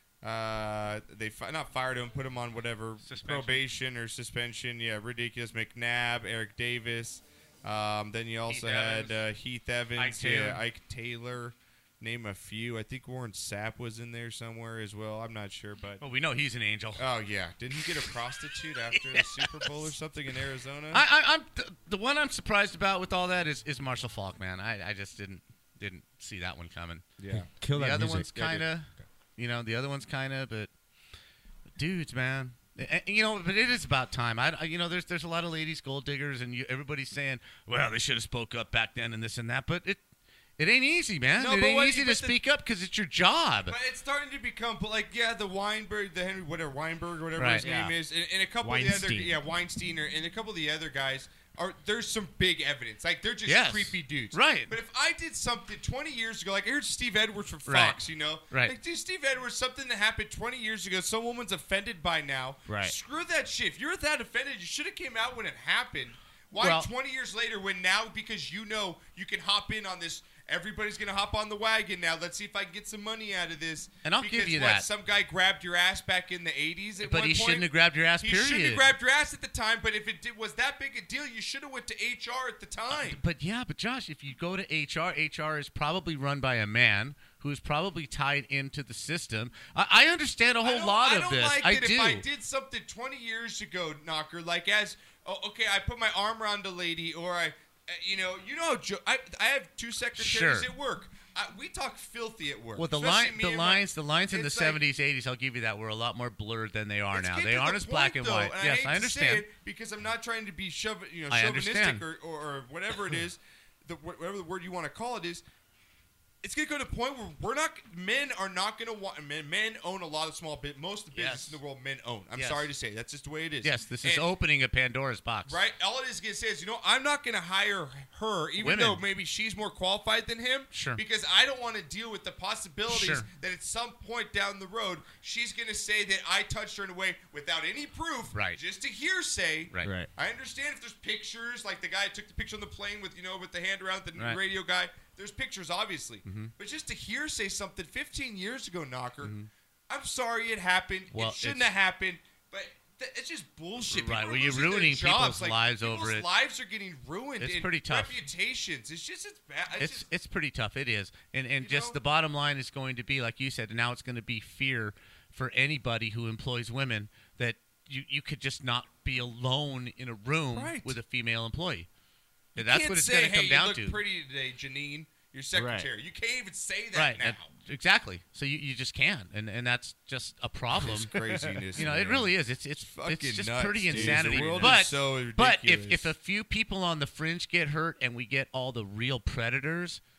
uh, they fi- not fired him, put him on whatever probation or suspension. Yeah, ridiculous. McNabb, Eric Davis, Um, then you also had uh, Heath Evans, Ike yeah, Taylor. Ike Taylor, name a few. I think Warren Sapp was in there somewhere as well. I'm not sure, but well, we know he's an angel. Oh yeah, didn't he get a prostitute after the Super Bowl or something in Arizona? I, I, I'm th- the one I'm surprised about with all that is, is Marshall Falk, man. I, I just didn't didn't see that one coming. Yeah. Kill the that other music. one's Yeah, kind of, you know, the other one's kind of, but dudes, man. And, you know, but it is about time. I, I- you know, there's there's a lot of ladies gold diggers, and you, everybody's saying, well, they should have spoke up back then and this and that, but it it ain't easy, man. No, it but ain't what- easy to but the- speak up because it's your job. But it's starting to become, but like, yeah, the Weinberg, the Henry, whatever Weinberg, or whatever Right. his name Yeah. is, and, and a couple of the other, Weinstein. yeah, Weinstein, or, and a couple of the other guys are. There's some big evidence, like they're just Yes. creepy dudes, Right. But if I did something 20 years ago, like I heard Steve Edwards from Right. Fox, you know, Right. Like, dude, Steve Edwards, something that happened 20 years ago, some woman's offended by now, Right. Screw that shit. If you're that offended, you should have came out when it happened. Why Well- 20 years later when now because you know you can hop in on this everybody's gonna hop on the wagon now let's see if i can get some money out of this And I'll because give you what, that. some guy grabbed your ass back in the 80s at But one he point? shouldn't have grabbed your ass, he shouldn't have period. grabbed your ass at the time but if it did, was that big a deal you should have went to hr at the time But yeah, but Josh, if you go to HR, HR is probably run by a man who is probably tied into the system. I, I understand a I whole don't- lot I of don't this. Like I that do. If I did something 20 years ago, Knocker, like as oh, okay, I put my arm around a lady, or I, uh, you know, you know, how Jo- I, I have two secretaries Sure. at work. I, we talk filthy at work. well, the especially line, me the and my- lines, the lines in the It's like- '70s, '80s, I'll give you that, were a lot more blurred than they are now. Get They to aren't the as black point, and though, white. yes, hate I to say understand. it because I'm not trying to be shove, you know, I chauvinistic understand. or, or, or whatever it is, the, wh- whatever the word you want to call it is. It's gonna go to a point where we're not. Men are not gonna want. Men, men own a lot of small bit. Most of the business in the world, men own. Oh, I'm Yes. sorry to say, that's just the way it is. Yes, this is And- opening a Pandora's box. Right? All it is going to say is, you know, I'm not going to hire her, even Women. though maybe she's more qualified than him. Sure. Because I don't want to deal with the possibilities Sure. that at some point down the road, she's going to say that I touched her in a way without any proof. Right. Just a hearsay. Right. Right. I understand if there's pictures, like the guy who took the picture on the plane with, you know, with the hand around the Right. radio guy. There's pictures, obviously. Mhm. But just to hearsay something 15 years ago, Knocker, I'm sorry it happened. Mm-hmm. Well, it shouldn't it's- have happened. But th- it's just bullshit. People Right, are well, you're losing their ruining jobs. people's Like, lives people's over it. lives are getting ruined. It's and pretty tough. Reputations. It's just it's bad. It's, it's just, it's pretty tough. It is, and and just know? the bottom line is going to be like you said. Now it's going to be fear for anybody who employs women that you you could just not be alone in a room Right. with a female employee. you And that's can't what it's say, going to hey, come down you look to. Pretty today, Janine. Your secretary. You can't even say that right now. that- exactly. So you, you just can, and and that's just a problem. This craziness, you know, it man. really is. It's it's Fucking it's just nuts, pretty dude. The insanity. world but is so but if ridiculous. if a few people on the fringe get hurt and we get all the real predators.